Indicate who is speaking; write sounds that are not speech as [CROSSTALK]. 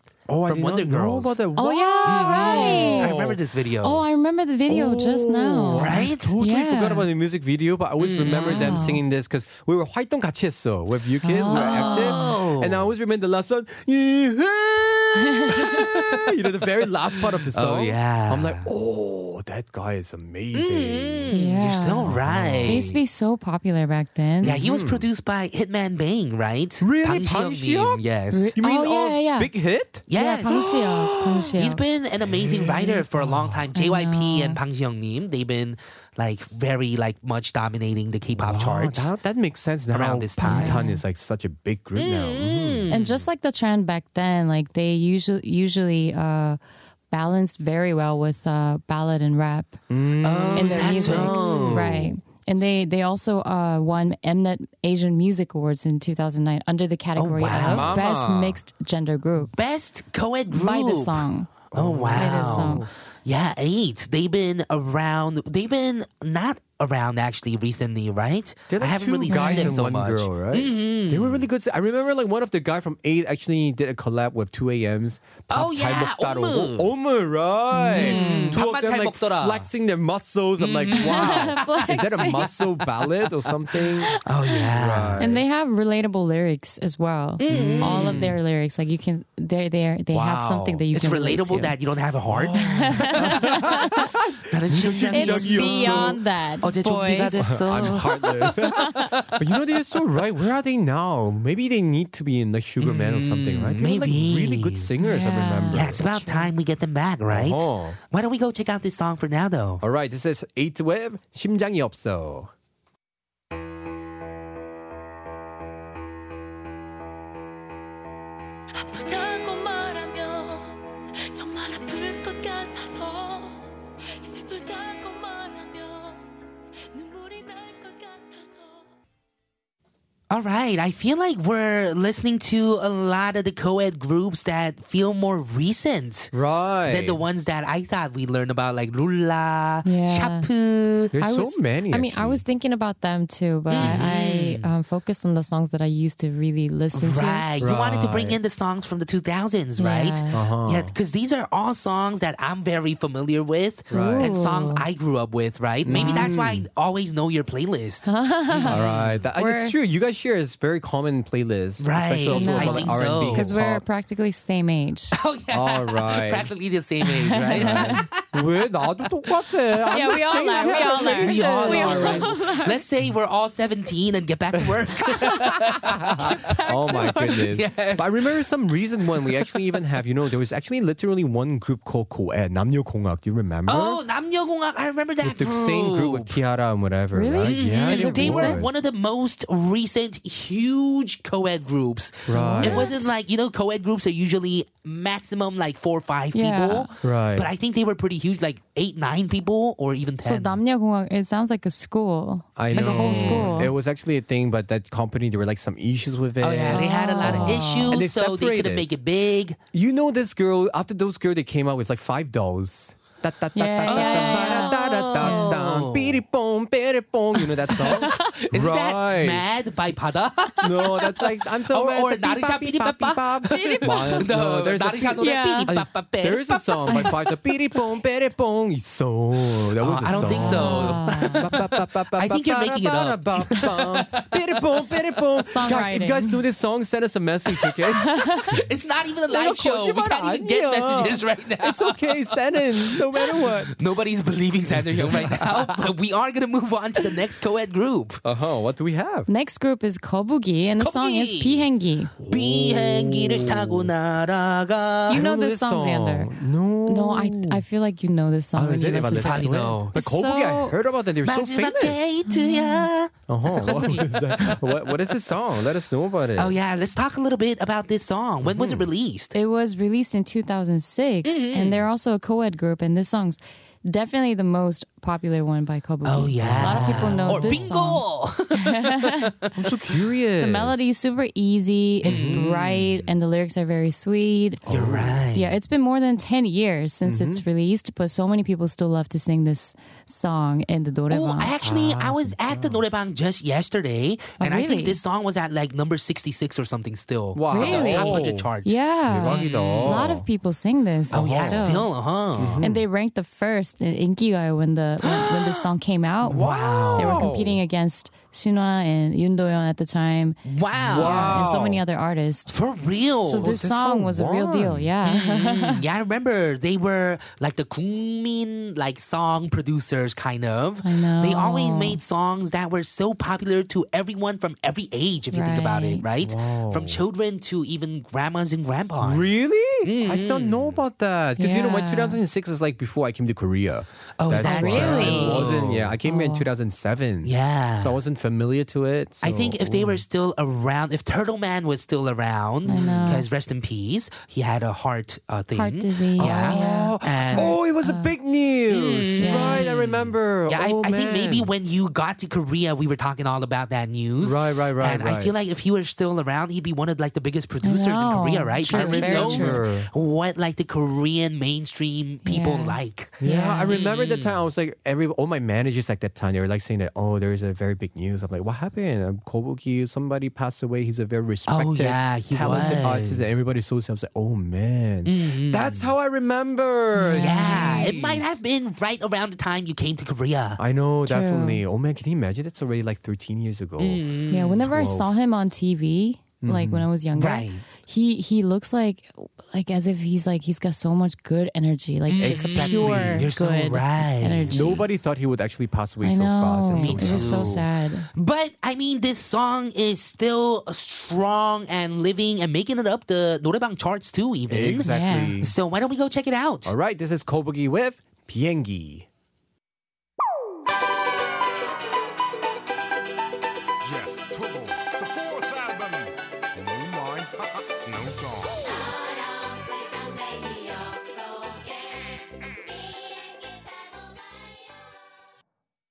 Speaker 1: Oh, I
Speaker 2: From
Speaker 1: did
Speaker 2: Wonder
Speaker 1: not know
Speaker 2: Girls.
Speaker 1: about that.
Speaker 3: Oh yeah,
Speaker 2: I
Speaker 3: right.
Speaker 2: remember this video.
Speaker 3: Oh, I remember the video just now.
Speaker 2: right?
Speaker 1: totally
Speaker 3: Yeah.
Speaker 1: forgot about the music video, but I always remember them singing this because we were 활동 같이 했어 with you kids, we were active, and I always remember the last part. you know, the very last part of the song.
Speaker 2: yeah.
Speaker 1: I'm like, oh, that guy is amazing.
Speaker 3: Yeah.
Speaker 2: Mm, You're so
Speaker 3: They used
Speaker 2: right.
Speaker 3: to be so popular back then.
Speaker 2: Yeah, he was produced by Hitman Bang, right?
Speaker 1: Mm-hmm. Really?
Speaker 2: Bang
Speaker 1: Bang Siok?
Speaker 2: Yes.
Speaker 1: You mean
Speaker 3: Oh, yeah,
Speaker 1: of
Speaker 3: yeah, yeah.
Speaker 1: big hit?
Speaker 3: Yeah,
Speaker 2: Yes.
Speaker 3: Bang Seo, Bang Seo.
Speaker 2: He's been an amazing writer for a long time. JYP and Bang Seong Nim, they've been like very like much dominating the K-pop
Speaker 1: Wow,
Speaker 2: charts.
Speaker 1: That, that makes sense now.
Speaker 2: Around this
Speaker 1: Bangtan
Speaker 2: time.
Speaker 1: is like such a big group now.
Speaker 3: and just like the trend back then, like they usually usually uh, balanced very well with uh, ballad and rap in their
Speaker 2: that's
Speaker 3: music,
Speaker 2: Oh, so.
Speaker 3: right? And they they also uh, won Mnet Asian Music Awards in 2009 under the category
Speaker 2: Oh, wow.
Speaker 3: of best
Speaker 1: Mama.
Speaker 3: mixed gender group
Speaker 2: Best co-ed group.
Speaker 3: by the song.
Speaker 2: Oh wow.
Speaker 3: this song.
Speaker 2: Yeah, eight. They've been around. They've been not around actually recently, right?
Speaker 1: They're
Speaker 2: I
Speaker 1: like
Speaker 2: haven't
Speaker 1: two
Speaker 2: really
Speaker 1: guys
Speaker 2: seen them
Speaker 1: and
Speaker 2: so
Speaker 1: one
Speaker 2: much. Mm-hmm.
Speaker 1: girl, right? They were really good. I remember like one of the guy from Eight actually did a collab with Two AM's.
Speaker 2: Oh,
Speaker 1: 밥 잘
Speaker 2: yeah,
Speaker 1: 먹다라고.
Speaker 2: Omu. Mm.
Speaker 1: Omu, right? Two of
Speaker 2: 밥만
Speaker 1: them
Speaker 2: 잘
Speaker 1: like
Speaker 2: 먹더라.
Speaker 1: flexing their muscles. I'm like,
Speaker 2: Mm. [LAUGHS]
Speaker 1: wow, is that a muscle ballad or something?
Speaker 2: Oh yeah.
Speaker 3: And they have relatable lyrics as well.
Speaker 2: Mm.
Speaker 3: All of their lyrics, like you can, they're there. They have something that you
Speaker 2: it's
Speaker 3: can relate
Speaker 2: relatable
Speaker 3: to.
Speaker 2: that you don't have a
Speaker 3: [LAUGHS]
Speaker 2: heart. 나는
Speaker 3: it's
Speaker 1: 심장이
Speaker 2: 심장이 없어.
Speaker 3: beyond that,
Speaker 2: 어제 좀비가
Speaker 3: boys.
Speaker 2: 됐어.
Speaker 3: [LAUGHS]
Speaker 2: [LAUGHS]
Speaker 1: I'm heartless. [LAUGHS] but you know they're so right. Where are they now? Maybe they need to be in like Sugar Man or something, right? They were, like
Speaker 2: Mm, maybe.
Speaker 1: really good singers. I
Speaker 3: Yeah.
Speaker 1: remember.
Speaker 2: Yeah, it's about time we get them back, right?
Speaker 1: Uh-huh.
Speaker 2: Why don't we go check out this song for now, though?
Speaker 1: All right, this is Eight Web. 심장이 없어.
Speaker 4: 아프다고 말하면 정말 아플 것 같아서 슬프다고 말하면 눈물이 날 것 같아서
Speaker 2: All right, I feel like we're listening to a lot of the co ed groups that feel more recent.
Speaker 1: Right.
Speaker 2: Than the ones that I thought we learned about, like Lula,
Speaker 3: Yeah.
Speaker 2: Shapu.
Speaker 1: There's
Speaker 3: I
Speaker 1: so
Speaker 3: was-
Speaker 1: many.
Speaker 3: I mean, I
Speaker 1: actually.
Speaker 3: was thinking about them too, but I, I um, focused on the songs that I used to really listen
Speaker 2: Mm-hmm. Right. You wanted to bring in the songs from the 2000s, right?
Speaker 3: Yeah.
Speaker 2: Yeah, because these are all songs that I'm very familiar with and songs I grew up with, right? Maybe that's why I always know your playlist.
Speaker 3: Uh-huh.
Speaker 1: All right, that, it's
Speaker 3: We're-
Speaker 1: true. You guys share is very common playlist,
Speaker 2: Right.
Speaker 1: Especially also
Speaker 3: I
Speaker 1: about
Speaker 3: think
Speaker 1: R&B,
Speaker 2: so.
Speaker 3: to because we're
Speaker 1: hip-hop.
Speaker 3: practically same age.
Speaker 2: Oh, yeah.
Speaker 1: All right. [LAUGHS]
Speaker 2: Practically the same age, right?
Speaker 1: 왜 나도 똑같아? I'm
Speaker 3: Yeah, we
Speaker 1: the
Speaker 3: all
Speaker 1: same
Speaker 3: are, we all are.
Speaker 1: generation.
Speaker 2: We all
Speaker 3: We
Speaker 2: are.
Speaker 3: all-
Speaker 2: right? Let's say we're all 17 and get back to
Speaker 3: [LAUGHS]
Speaker 2: work.
Speaker 3: Uh-huh.
Speaker 1: Oh my goodness!
Speaker 2: Yes.
Speaker 1: But I remember some reason when we actually even have, you know, there was actually literally one group called Koe 남녀 공학. Do you remember?
Speaker 2: oh, 남녀공학. I remember that
Speaker 1: the
Speaker 2: group.
Speaker 1: same group with Tiara and whatever.
Speaker 3: Really?
Speaker 1: Right? Yeah,
Speaker 3: Is
Speaker 1: there
Speaker 3: it
Speaker 2: They were
Speaker 3: Yes.
Speaker 1: was.
Speaker 2: one of the most recent huge co-ed groups.
Speaker 1: Right.
Speaker 2: It wasn't like, you know, co-ed groups are usually maximum like four or five
Speaker 3: Yeah.
Speaker 2: people.
Speaker 1: Right.
Speaker 2: But I think they were pretty huge, like eight, nine people or even
Speaker 3: So
Speaker 2: ten.
Speaker 3: Damnyeonghwang, it sounds like a school,
Speaker 1: I
Speaker 3: like
Speaker 1: know.
Speaker 3: a whole school.
Speaker 1: It was actually a thing, but that company there were like some issues with it.
Speaker 2: Oh yeah, they had a lot
Speaker 3: Ah.
Speaker 2: of issues,
Speaker 1: And they
Speaker 2: so they
Speaker 1: separated.
Speaker 2: couldn't make it big.
Speaker 1: You know this girl, after those girl they came out with like five dolls. Oh. Da, da, da,
Speaker 3: Yeah,
Speaker 1: da, da, da,
Speaker 3: yeah,
Speaker 1: da, da, da, da. Beady-bong, beady-bong. You know that [LAUGHS] song?
Speaker 2: Is
Speaker 1: right.
Speaker 2: that Mad by Pada?
Speaker 1: No, that's like I'm so
Speaker 2: Or-
Speaker 1: mad.
Speaker 2: or
Speaker 1: Beep,
Speaker 2: Narisha
Speaker 1: beep, bop, beep, bop. Well,
Speaker 2: [LAUGHS] no,
Speaker 1: No, there's a beep-
Speaker 2: Narisha 노래
Speaker 3: Yeah.
Speaker 1: I-
Speaker 2: 삐리빠빠
Speaker 1: Oh, there is a song by Five the Beady Bong Beady Bong. It's so that
Speaker 3: Oh,
Speaker 1: was
Speaker 2: I don't think
Speaker 3: [LAUGHS]
Speaker 2: so.
Speaker 1: I
Speaker 2: I think you're making it up.
Speaker 1: Beady Bong Beady Bong. Guys, if you
Speaker 3: Songwriting.
Speaker 1: guys know this song, send us a message,
Speaker 3: [LAUGHS]
Speaker 1: okay?
Speaker 2: It's not even a live show. We
Speaker 1: 거짓말
Speaker 2: can't even get
Speaker 1: 아니야.
Speaker 2: messages [LAUGHS] right now.
Speaker 1: It's okay, send in no matter what.
Speaker 2: Nobody's believing Alexander Young
Speaker 3: [LAUGHS]
Speaker 2: right now, but we are going to move on to the next co-ed group.
Speaker 1: Uh huh. What do we have?
Speaker 3: Next group is Kobugi, and the song is
Speaker 2: Kobugi.
Speaker 3: 비행기.
Speaker 2: 비행기를 타고 날아가.
Speaker 3: You know
Speaker 1: I don't
Speaker 3: this song, Xander.
Speaker 1: No.
Speaker 3: No, I I feel like you know this song.
Speaker 1: Oh,
Speaker 3: when
Speaker 1: is
Speaker 3: you
Speaker 1: it? If I
Speaker 3: listen
Speaker 1: listen
Speaker 3: to
Speaker 2: Entirely
Speaker 1: to it.
Speaker 2: no.
Speaker 1: But Kobugi, I
Speaker 3: So-
Speaker 1: heard about that. They were so
Speaker 2: 마지막
Speaker 1: famous.
Speaker 2: 데이트야.
Speaker 3: [LAUGHS]
Speaker 1: Uh-huh. What, is that? What, what is this song? Let us know about it.
Speaker 2: Oh yeah, let's talk a little bit about this song. When was it
Speaker 3: Mm-hmm.
Speaker 2: released?
Speaker 3: It was released in 2006, and they're also a co-ed group, and this song's definitely the most popular one by Kobugi.
Speaker 2: Oh yeah,
Speaker 3: a lot of people know
Speaker 2: or
Speaker 3: this
Speaker 2: bingo.
Speaker 3: song.
Speaker 1: I'm so curious.
Speaker 3: The melody is super easy, it's bright, and the lyrics are very sweet.
Speaker 2: [LAUGHS] You're right.
Speaker 3: Yeah, it's been more than 10 years since it's released, but so many people still love to sing this song in the
Speaker 2: Oh,
Speaker 3: 노래방.
Speaker 2: actually, I was at the 노래방 just yesterday, and I think
Speaker 3: Ah, Oh, really?
Speaker 2: this song was at like number 66 or something still.
Speaker 1: Wow.
Speaker 2: on the
Speaker 3: Really?
Speaker 2: top 100 charts.
Speaker 3: yeah.
Speaker 1: 대박이다.
Speaker 3: A lot of people sing this.
Speaker 2: Oh, yeah, still, uh huh.
Speaker 3: And they ranked the first in Inkigayo when the when, when this song
Speaker 2: [GASPS]
Speaker 3: came out. Wow. They were competing against Shinwa and Yoon Do-yeon at the time.
Speaker 2: Wow. Oh,
Speaker 3: Yeah, and so many other artists.
Speaker 2: For real.
Speaker 3: So this,
Speaker 1: this
Speaker 3: song
Speaker 1: song
Speaker 3: was a real
Speaker 1: won.
Speaker 3: deal, yeah. [LAUGHS]
Speaker 2: Mm, yeah, I remember they were like the 국민 like song producers kind of.
Speaker 3: I know.
Speaker 2: They always made songs that were so popular to everyone from every age if you think about it, right? From children to even grandmas and grandpas.
Speaker 1: Really? I don't know about that. Because you know, my
Speaker 3: Yeah.
Speaker 1: 2006 is like before I came to Korea.
Speaker 2: Oh, is that Oh.
Speaker 1: That's why
Speaker 3: Really?
Speaker 1: I wasn't. Yeah, I came here in 2007.
Speaker 2: Yeah.
Speaker 1: So I wasn't familiar to it.
Speaker 2: I think
Speaker 1: so-
Speaker 2: if they were still around, if Turtle Man was still around, because rest in peace, he had a heart uh, thing.
Speaker 3: Heart disease.
Speaker 2: Yeah.
Speaker 3: yeah.
Speaker 2: And
Speaker 1: Oh, it was a big news.
Speaker 3: yeah.
Speaker 1: Right, I remember.
Speaker 2: yeah, I,
Speaker 1: Oh,
Speaker 2: I think maybe
Speaker 1: man.
Speaker 2: when you got to Korea, we were talking all about that news.
Speaker 1: Right, right, right,
Speaker 2: And I
Speaker 1: right.
Speaker 2: feel like if he were still around, he'd be one of like the biggest producers in
Speaker 3: know.
Speaker 2: Korea, right?
Speaker 3: True,
Speaker 2: Because he
Speaker 3: very
Speaker 2: knows
Speaker 1: true.
Speaker 2: what like the Korean mainstream people
Speaker 3: Yeah.
Speaker 2: like.
Speaker 1: Yeah, I remember the time I was like every all my managers like that time they were like saying that oh there is a very big news. I'm like what happened? Um, Kobuki somebody passed away. He's a very respected,
Speaker 2: Oh, yeah, he
Speaker 1: talented
Speaker 2: was. Mm-hmm.
Speaker 1: artist, and everybody so I was like oh man, that's how I remember.
Speaker 2: Yeah, it might have been right around the time you came to Korea.
Speaker 1: I know definitely. Oh man, can you imagine? That's already like 13 years ago.
Speaker 2: Mm-hmm.
Speaker 3: Yeah, whenever I saw him on TV,
Speaker 1: Mm-hmm.
Speaker 3: like when I was younger,
Speaker 2: Right.
Speaker 3: he he looks like like as if he's like he's got so much good energy, like just
Speaker 2: Mm-hmm. Exactly.
Speaker 3: pure
Speaker 2: You're so
Speaker 3: good
Speaker 2: right.
Speaker 3: energy.
Speaker 1: Nobody thought he would actually pass away
Speaker 3: I
Speaker 1: so fast.
Speaker 3: know.
Speaker 1: And so
Speaker 3: It was so sad.
Speaker 2: But I mean, this song is still strong and living and making it up the 노래방 charts too, even. [LAUGHS]
Speaker 1: Exactly.
Speaker 2: So why don't we go check it out?
Speaker 1: All right, this is Kobuki with Piengi.
Speaker 5: Yes, Tuggles, the fourth album. No mind, no song.